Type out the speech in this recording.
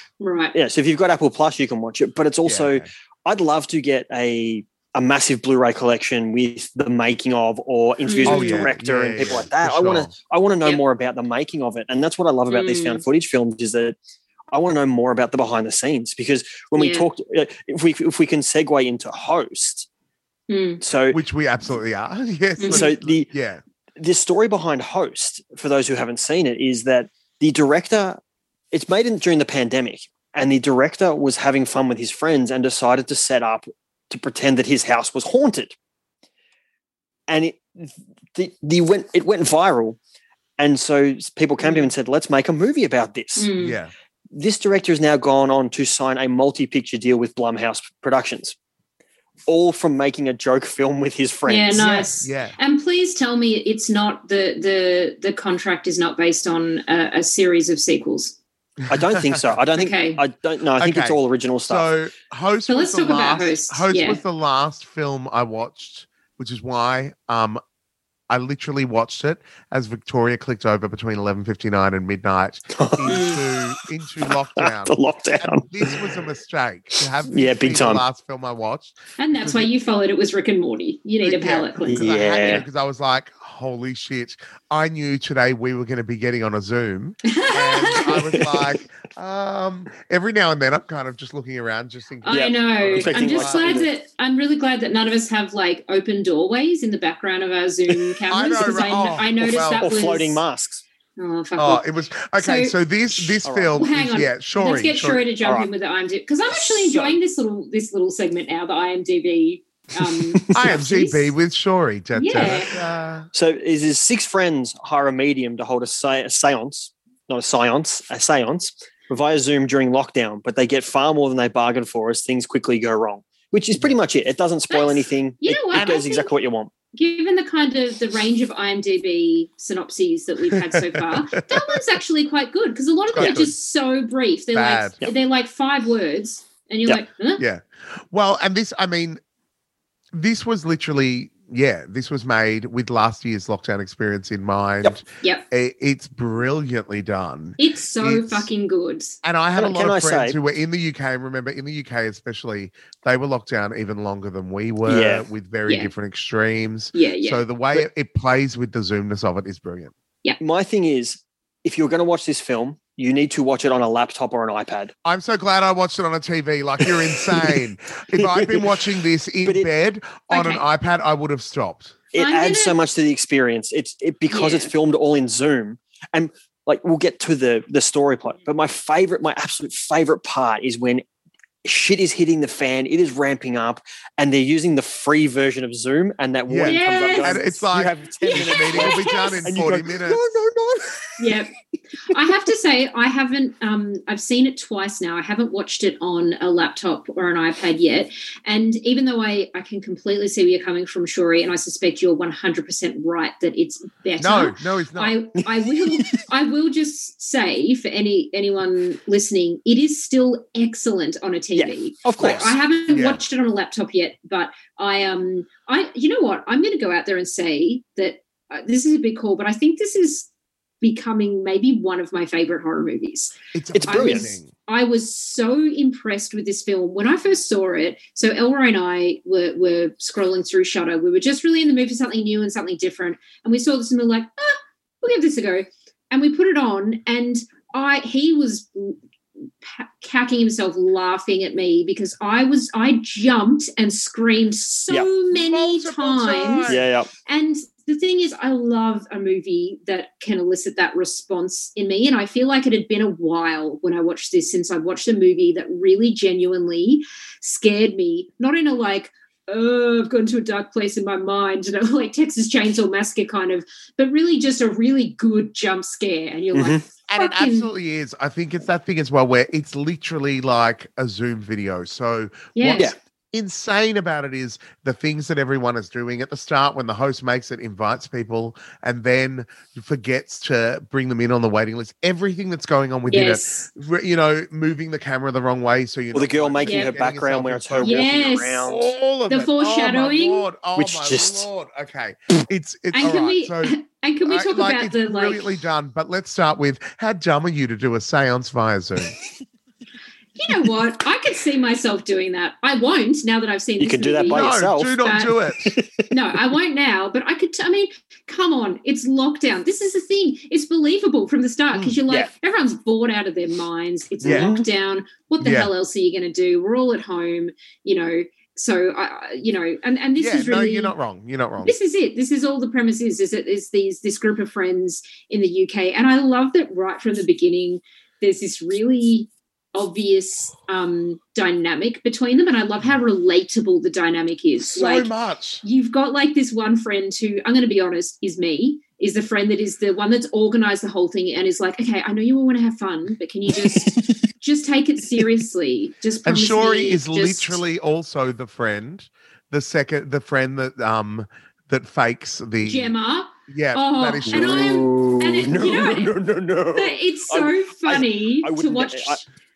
right yeah. So if you've got Apple Plus, you can watch it. But it's also, okay. I'd love to get a a massive Blu-ray collection with the making of or interviews Oh, with the yeah. director Yeah, and people yeah, like that. for I want to sure. I want to know Yep. more about the making of it, and that's what I love about these found Mm. footage films is that. I want to know more about the behind the scenes because when we Yeah. talked, uh, if we if we can segue into host, Mm. so Which we absolutely are. yes. Mhm. so the yeah. the story behind Host, for those who haven't seen it, is that the director, it's made in, during the pandemic, and the director was having fun with his friends and decided to set up to pretend that his house was haunted. and it the, the went it went viral, and so people came to him and said, "Let's make a movie about this." Mm. Yeah. This director has now gone on to sign a multi-picture deal with Blumhouse Productions, all from making a joke film with his friends. Yeah, nice. Yeah. And please tell me it's not the the the contract is not based on a, a series of sequels. I don't think so. I don't think. Okay. I don't know. I think it's all original stuff. So Host So was let's the talk about last Host, Host yeah. was the last film I watched, which is why um I literally watched it as Victoria clicked over between eleven fifty nine and midnight into into lockdown. the lockdown. And this was a mistake to have this Yeah, big time. The last film I watched And that's why you followed it was Rick and Morty. You need a Yeah, palate cleanser. because I Yeah. because I was like, holy shit! I knew today we were going to be getting on a Zoom, and I was like, um, every now and then I'm kind of just looking around, just thinking. I know. Expecting I'm just glad that I'm really glad that none of us have like open doorways in the background of our Zoom cameras know, because I, right? Oh, I noticed well- that or was floating masks. Oh, fuck Oh, it was okay. So, So- this this All right. film Well, hang is on. yeah, sure. Let's get Shuri to jump All right. in with the IMDb because I'm actually So- enjoying this little this little segment now. The IMDb. Um, synopsis. IMDb with Shori. Da, da, Yeah. da. So is his six friends hire a medium to hold a, se- a seance, not a seance, a seance via Zoom during lockdown, but they get far more than they bargained for as things quickly go wrong. Which is pretty much it. It doesn't spoil That's- anything. you it, know what? it I does exactly what you want. Given the kind of the range of IMDb synopses that we've had so far, that one's actually quite good because a lot of them are good. just so brief. They're Bad. like they're like five words, and you're Yep. like, huh? Yeah. Well, and this, I mean, this was literally, yeah, this was made with last year's lockdown experience in mind. Yep. Yep. I- it's brilliantly done. It's so It's- fucking good. And I had a lot of I friends say- who were in the UK. Remember, in the UK especially, they were locked down even longer than we were, Yeah. with very Yeah. different extremes. Yeah, yeah. So the way it, it plays with the zoomness of it is brilliant. Yeah. My thing is, if you're going to watch this film, you need to watch it on a laptop or an iPad. I'm so glad I watched it on a TV. Like you're insane. if I'd been watching this in it- bed on an iPad, I would have stopped. It I'm adds so gonna- much to the experience. It's it because it's filmed all in Zoom, and like we'll get to the the story plot. But my favorite, my absolute favorite part is when shit is hitting the fan. It is ramping up, and they're using the free version of Zoom, and that warning comes up. Yes. Going, And it's you like, have ten Yes. minutes. meeting will be done in And 40 go, minutes. No, no, no. Yep. I have to say, I haven't. Um, I've seen it twice now. I haven't watched it on a laptop or an iPad yet. And even though I, I can completely see where you're coming from, Shuri, and I suspect you're 100% right that it's better. No, no, it's not. I, I will I will just say for any anyone listening, it is still excellent on a TV. Of Like, course. I haven't Yeah. watched it on a laptop yet, but I um I you know what I'm going to go out there and say that uh, this is a big call, but I think this is becoming maybe one of my favorite horror movies. it's, It's brilliant. amazing. I was so impressed with this film when I first saw it. So Elroy and I were were scrolling through Shudder. We were just really in the mood for something new and something different, and we saw this and we were like, ah, we'll give this a go. And we put it on, and I he was pa- cacking himself laughing at me because I was I jumped and screamed so Yep. many Multiple times. times. Yeah, yeah. And the thing is, I love a movie that can elicit that response in me. And I feel like it had been a while when I watched this since I watched a movie that really genuinely scared me, not in a like, oh, I've gone to a dark place in my mind, you know, like Texas Chainsaw Massacre kind of, but really just a really good jump scare. And you're like, mm-hmm. And it absolutely is. I think it's that thing as well where it's literally like a Zoom video. So yeah. what's insane about it is the things that everyone is doing at the start when the host makes it, invites people, and then forgets to bring them in on the waiting list. Everything that's going on within Yes. it, you know, moving the camera the wrong way. So you Or the girl making her background where it's her walking Yes. around. all of The it. foreshadowing. Oh my lord! Oh Which my just- lord! Okay, it's it's And all can right. we So and can we I- talk like, about it's the like brilliantly done. But let's start with how dumb are you to do a séance via Zoom? you know what? I could see myself doing that. I won't now that I've seen You this can do that movie. by no, yourself. do not do it. no, I won't now, but I could. T- I mean, come on, it's lockdown. This is the thing. It's believable from the start because mm, you're like, yeah. everyone's bored out of their minds. It's Yeah. lockdown. What the Yeah. hell else are you going to do? We're all at home, you know. So, I, I- you know, and and this yeah, is really no, you're not wrong. You're not wrong. this is it. This is all the premise is. Is it is these this group of friends in the UK, and I love that right from the beginning. There's this really obvious um dynamic between them and i love how relatable the dynamic is So like much. you've got like this one friend who i'm going to be honest is me is the friend that is the one that's organized the whole thing and is like okay i know you all want to have fun but can you just just take it seriously just And promise Shori me is just- literally also the friend, the second, the friend that um that fakes the Jemma Yeah, oh, that is and i'm and it, no, you know no, no, no. but it's so I- funny I to watch I,